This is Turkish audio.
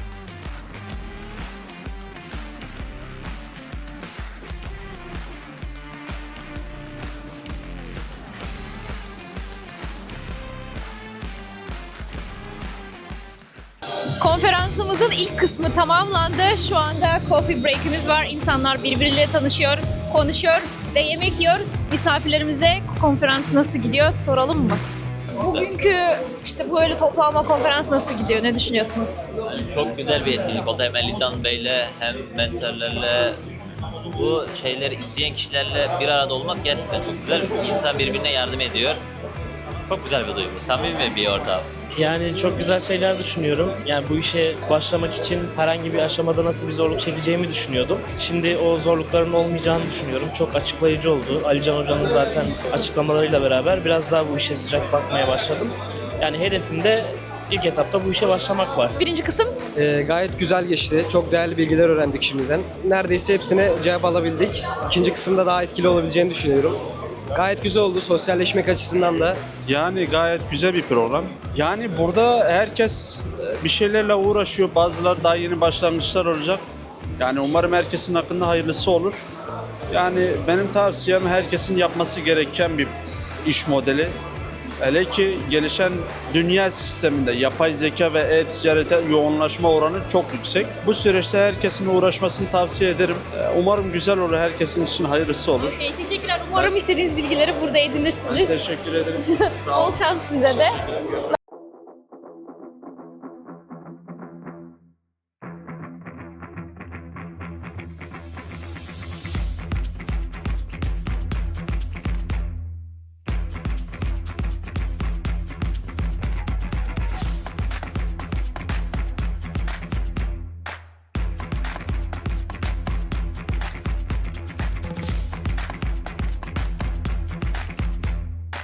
Konferansımızın ilk kısmı tamamlandı. Şu anda coffee break'imiz var. İnsanlar birbiriyle tanışıyor, konuşuyor ve yemek yiyor. Misafirlerimize konferans nasıl gidiyor soralım mı? Bugünkü işte bu öyle toplanma konferans nasıl gidiyor? Ne düşünüyorsunuz? Yani çok güzel bir etkinlik oldu. Hem Ali Can Bey'le hem mentorlarla bu şeyleri isteyen kişilerle bir arada olmak gerçekten çok güzel. İnsan birbirine yardım ediyor. Çok güzel bir duygu. Samimi bir ortam. Yani çok güzel şeyler düşünüyorum. Yani bu işe başlamak için herhangi bir aşamada nasıl bir zorluk çekeceğimi düşünüyordum. Şimdi o zorlukların olmayacağını düşünüyorum. Çok açıklayıcı oldu. Alican Hoca'nın zaten açıklamalarıyla beraber biraz daha bu işe sıcak bakmaya başladım. Yani hedefimde ilk etapta bu işe başlamak var. Birinci kısım Ee, gayet güzel geçti. Çok değerli bilgiler öğrendik şimdiden. Neredeyse hepsine cevap alabildik. İkinci kısımda daha etkili olabileceğini düşünüyorum. Gayet güzel oldu sosyalleşmek açısından da. Yani gayet güzel bir program. Yani burada herkes e, bir şeylerle uğraşıyor. Bazıları daha yeni başlangıçlar olacak. Yani umarım herkesin hakkında hayırlısı olur. Yani benim tavsiyem herkesin yapması gereken bir iş modeli. Hele ki gelişen dünya sisteminde yapay zeka ve e-ticarete yoğunlaşma oranı çok yüksek. Bu süreçte herkesin uğraşmasını tavsiye ederim. E, Umarım güzel olur, herkesin için hayırlısı olur. Okey, teşekkürler. Umarım istediğiniz bilgileri burada edinirsiniz. Teşekkür ederim. Bol şans size de.